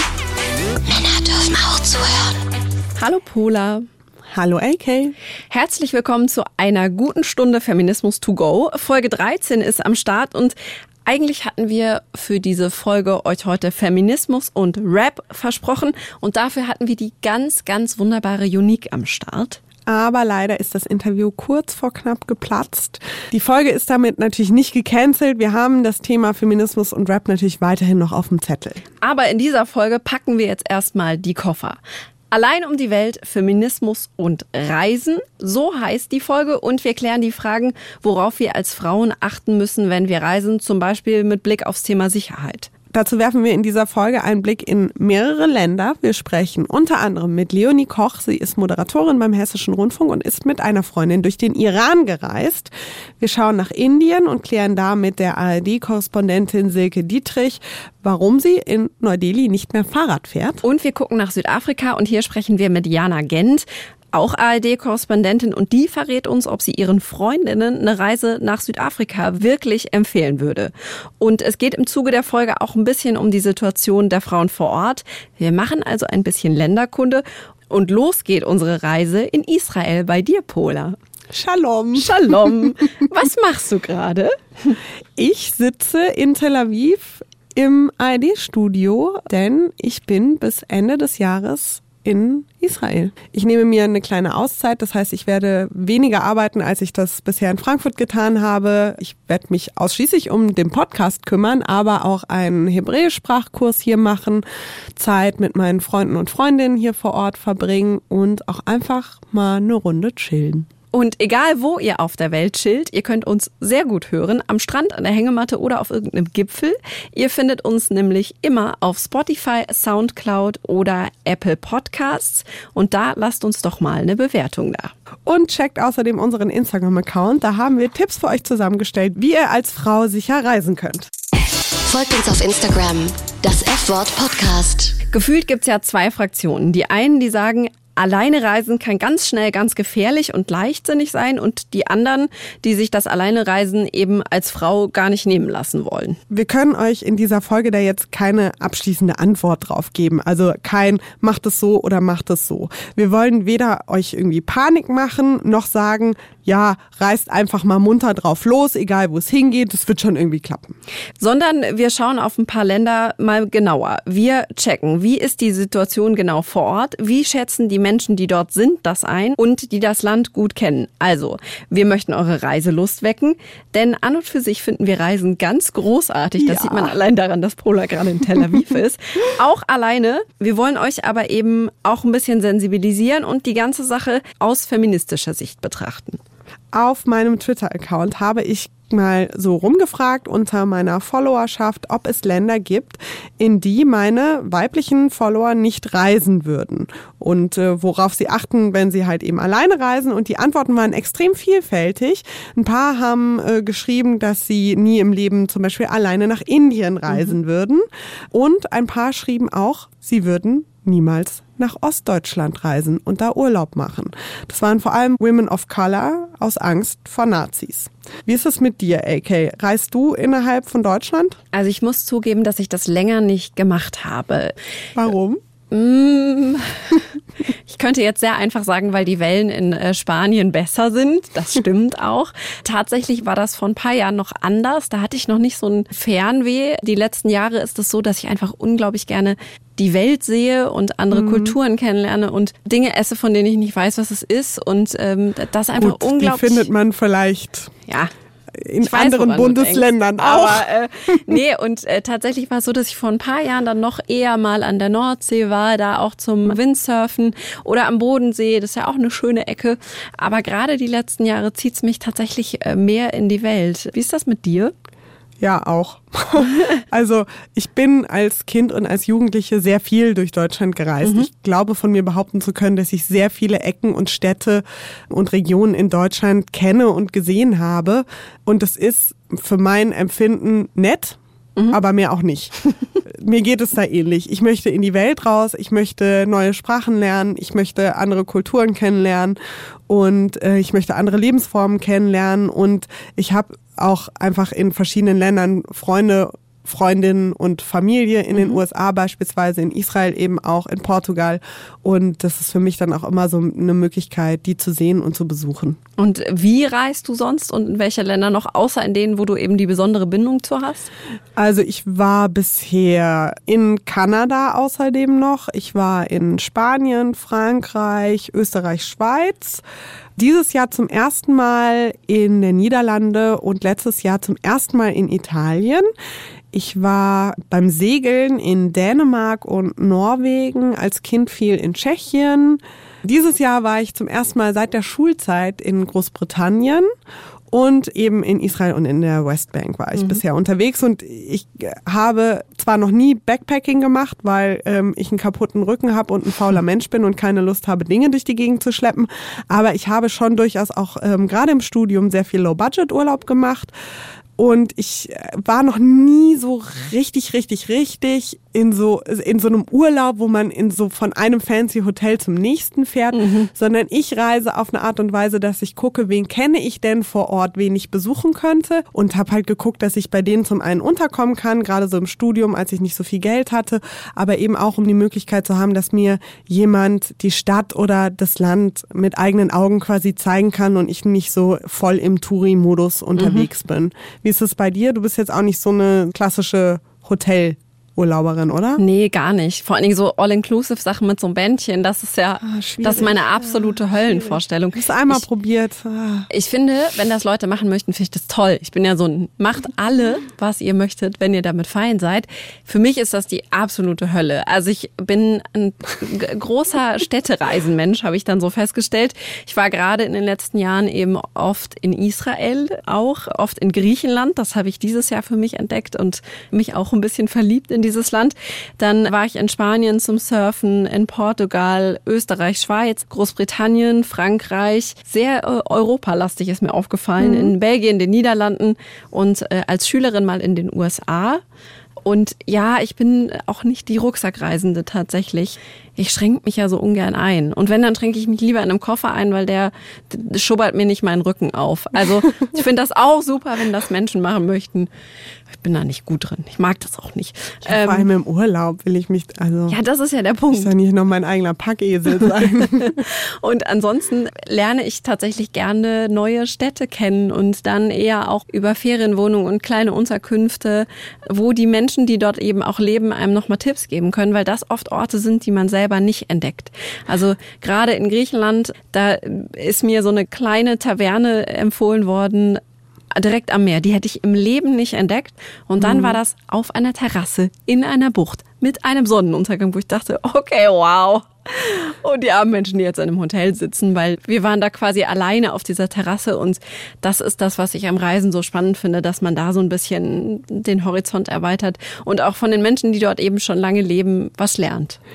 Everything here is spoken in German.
Männer dürfen auch zuhören. Hallo Pola. Hallo AK. Herzlich willkommen zu einer guten Stunde Feminismus to go. Folge 13 ist am Start und eigentlich hatten wir für diese Folge euch heute Feminismus und Rap versprochen und dafür hatten wir die ganz, ganz wunderbare Unique am Start. Aber leider ist das Interview kurz vor knapp geplatzt. Die Folge ist damit natürlich nicht gecancelt. Wir haben das Thema Feminismus und Rap natürlich weiterhin noch auf dem Zettel. Aber in dieser Folge packen wir jetzt erstmal die Koffer. Allein um die Welt, Feminismus und Reisen, so heißt die Folge und wir klären die Fragen, worauf wir als Frauen achten müssen, wenn wir reisen, zum Beispiel mit Blick aufs Thema Sicherheit. Dazu werfen wir in dieser Folge einen Blick in mehrere Länder. Wir sprechen unter anderem mit Leonie Koch. Sie ist Moderatorin beim Hessischen Rundfunk und ist mit einer Freundin durch den Iran gereist. Wir schauen nach Indien und klären da mit der ARD-Korrespondentin Silke Dietrich, warum sie in Neu-Delhi nicht mehr Fahrrad fährt. Und wir gucken nach Südafrika und hier sprechen wir mit Jana Gent auch ARD-Korrespondentin und die verrät uns, ob sie ihren Freundinnen eine Reise nach Südafrika wirklich empfehlen würde. Und es geht im Zuge der Folge auch ein bisschen um die Situation der Frauen vor Ort. Wir machen also ein bisschen Länderkunde und los geht unsere Reise in Israel bei dir, Pola. Shalom. Shalom. Was machst du gerade? Ich sitze in Tel Aviv im ARD-Studio, denn ich bin bis Ende des Jahres in Israel. Ich nehme mir eine kleine Auszeit, das heißt, ich werde weniger arbeiten, als ich das bisher in Frankfurt getan habe. Ich werde mich ausschließlich um den Podcast kümmern, aber auch einen Hebräisch-Sprachkurs hier machen, Zeit mit meinen Freunden und Freundinnen hier vor Ort verbringen und auch einfach mal eine Runde chillen. Und egal wo ihr auf der Welt chillt, ihr könnt uns sehr gut hören, am Strand, an der Hängematte oder auf irgendeinem Gipfel. Ihr findet uns nämlich immer auf Spotify, Soundcloud oder Apple Podcasts. Und da lasst uns doch mal eine Bewertung da. Und checkt außerdem unseren Instagram-Account. Da haben wir Tipps für euch zusammengestellt, wie ihr als Frau sicher reisen könnt. Folgt uns auf Instagram, das F-Wort Podcast. Gefühlt gibt's ja zwei Fraktionen. Die einen, die sagen, Alleine reisen kann ganz schnell ganz gefährlich und leichtsinnig sein und die anderen, die sich das Alleine Reisen eben als Frau gar nicht nehmen lassen wollen. Wir können euch in dieser Folge da jetzt keine abschließende Antwort drauf geben. Also kein macht es so oder macht es so. Wir wollen weder euch irgendwie Panik machen, noch sagen, ja, reist einfach mal munter drauf los, egal wo es hingeht, es wird schon irgendwie klappen. Sondern wir schauen auf ein paar Länder mal genauer. Wir checken, wie ist die Situation genau vor Ort, wie schätzen die Menschen, die dort sind, das ein und die das Land gut kennen. Also, wir möchten eure Reiselust wecken, denn an und für sich finden wir Reisen ganz großartig. Das ja. sieht man allein daran, dass Pola gerade in Tel Aviv ist. Auch alleine. Wir wollen euch aber eben auch ein bisschen sensibilisieren und die ganze Sache aus feministischer Sicht betrachten auf meinem Twitter-Account habe ich mal so rumgefragt unter meiner Followerschaft, ob es Länder gibt, in die meine weiblichen Follower nicht reisen würden und äh, worauf sie achten, wenn sie halt eben alleine reisen. Und die Antworten waren extrem vielfältig. Ein paar haben äh, geschrieben, dass sie nie im Leben zum Beispiel alleine nach Indien reisen mhm. würden. Und ein paar schrieben auch, sie würden niemals nach Ostdeutschland reisen und da Urlaub machen. Das waren vor allem Women of Color aus Angst vor Nazis. Wie ist es mit dir, AK? Reist du innerhalb von Deutschland? Also ich muss zugeben, dass ich das länger nicht gemacht habe. Warum? Mm. Ich könnte jetzt sehr einfach sagen, weil die Wellen in äh, Spanien besser sind. Das stimmt auch. Tatsächlich war das vor ein paar Jahren noch anders. Da hatte ich noch nicht so ein Fernweh. Die letzten Jahre ist es so, dass ich einfach unglaublich gerne die Welt sehe und andere mhm. Kulturen kennenlerne und Dinge esse, von denen ich nicht weiß, was es ist. Und ähm, das einfach Gut, unglaublich. Die findet man vielleicht. Ja, in ich anderen weiß, Bundesländern auch. Aber äh, nee, und äh, tatsächlich war es so, dass ich vor ein paar Jahren dann noch eher mal an der Nordsee war, da auch zum Windsurfen oder am Bodensee. Das ist ja auch eine schöne Ecke. Aber gerade die letzten Jahre zieht es mich tatsächlich äh, mehr in die Welt. Wie ist das mit dir? Ja, auch. also ich bin als Kind und als Jugendliche sehr viel durch Deutschland gereist. Mhm. Ich glaube von mir behaupten zu können, dass ich sehr viele Ecken und Städte und Regionen in Deutschland kenne und gesehen habe. Und es ist für mein Empfinden nett, mhm. aber mehr auch nicht. mir geht es da ähnlich. Ich möchte in die Welt raus, ich möchte neue Sprachen lernen, ich möchte andere Kulturen kennenlernen und äh, ich möchte andere Lebensformen kennenlernen und ich habe auch einfach in verschiedenen Ländern Freunde Freundinnen und Familie in den mhm. USA beispielsweise, in Israel eben auch, in Portugal. Und das ist für mich dann auch immer so eine Möglichkeit, die zu sehen und zu besuchen. Und wie reist du sonst und in welche Länder noch, außer in denen, wo du eben die besondere Bindung zu hast? Also ich war bisher in Kanada außerdem noch. Ich war in Spanien, Frankreich, Österreich, Schweiz. Dieses Jahr zum ersten Mal in den Niederlande und letztes Jahr zum ersten Mal in Italien. Ich war beim Segeln in Dänemark und Norwegen, als Kind viel in Tschechien. Dieses Jahr war ich zum ersten Mal seit der Schulzeit in Großbritannien und eben in Israel und in der Westbank war ich mhm. bisher unterwegs und ich habe zwar noch nie Backpacking gemacht, weil ähm, ich einen kaputten Rücken habe und ein fauler Mensch bin und keine Lust habe, Dinge durch die Gegend zu schleppen, aber ich habe schon durchaus auch ähm, gerade im Studium sehr viel Low-Budget-Urlaub gemacht und ich äh, war noch nie so richtig, richtig, richtig in so, in so einem Urlaub, wo man in so von einem fancy Hotel zum nächsten fährt, mhm. sondern ich reise auf eine Art und Weise, dass ich gucke, wen kenne ich denn vor Ort, wen ich besuchen könnte und habe halt geguckt, dass ich bei denen zum einen unterkommen kann, gerade so im Studium, als ich nicht so viel Geld hatte, aber eben auch um die Möglichkeit zu haben, dass mir jemand die Stadt oder das Land mit eigenen Augen quasi zeigen kann und ich nicht so voll im Touri-Modus unterwegs mhm. bin. Wie ist es bei dir? Du bist jetzt auch nicht so eine klassische Hotel- Urlauberin, oder? Nee, gar nicht. Vor allen Dingen so All-Inclusive-Sachen mit so einem Bändchen, das ist ja, ah, das ist meine absolute ja, Höllenvorstellung. Ich habe einmal ich, probiert. Ah. Ich finde, wenn das Leute machen möchten, finde ich das toll. Ich bin ja so ein, macht alle, was ihr möchtet, wenn ihr damit fein seid. Für mich ist das die absolute Hölle. Also ich bin ein großer Städtereisenmensch, habe ich dann so festgestellt. Ich war gerade in den letzten Jahren eben oft in Israel, auch oft in Griechenland. Das habe ich dieses Jahr für mich entdeckt und mich auch ein bisschen verliebt in die dieses Land. Dann war ich in Spanien zum Surfen, in Portugal, Österreich, Schweiz, Großbritannien, Frankreich. Sehr äh, europalastig ist mir aufgefallen. Mhm. In Belgien, den Niederlanden und äh, als Schülerin mal in den USA. Und ja, ich bin auch nicht die Rucksackreisende tatsächlich ich schränke mich ja so ungern ein. Und wenn, dann schränke ich mich lieber in einem Koffer ein, weil der, schubbert mir nicht meinen Rücken auf. Also ich finde das auch super, wenn das Menschen machen möchten. Ich bin da nicht gut drin. Ich mag das auch nicht. Ja, ähm, vor allem im Urlaub will ich mich, also. Ja, das ist ja der Punkt. Ich soll nicht noch mein eigener Packesel sein. und ansonsten lerne ich tatsächlich gerne neue Städte kennen und dann eher auch über Ferienwohnungen und kleine Unterkünfte, wo die Menschen, die dort eben auch leben, einem nochmal Tipps geben können, weil das oft Orte sind, die man selber selber nicht entdeckt. Also gerade in Griechenland, da ist mir so eine kleine Taverne empfohlen worden, direkt am Meer. Die hätte ich im Leben nicht entdeckt. Und dann mhm. war das auf einer Terrasse in einer Bucht mit einem Sonnenuntergang, wo ich dachte, okay, wow. Und die armen Menschen, die jetzt in einem Hotel sitzen, weil wir waren da quasi alleine auf dieser Terrasse und das ist das, was ich am Reisen so spannend finde, dass man da so ein bisschen den Horizont erweitert und auch von den Menschen, die dort eben schon lange leben, was lernt.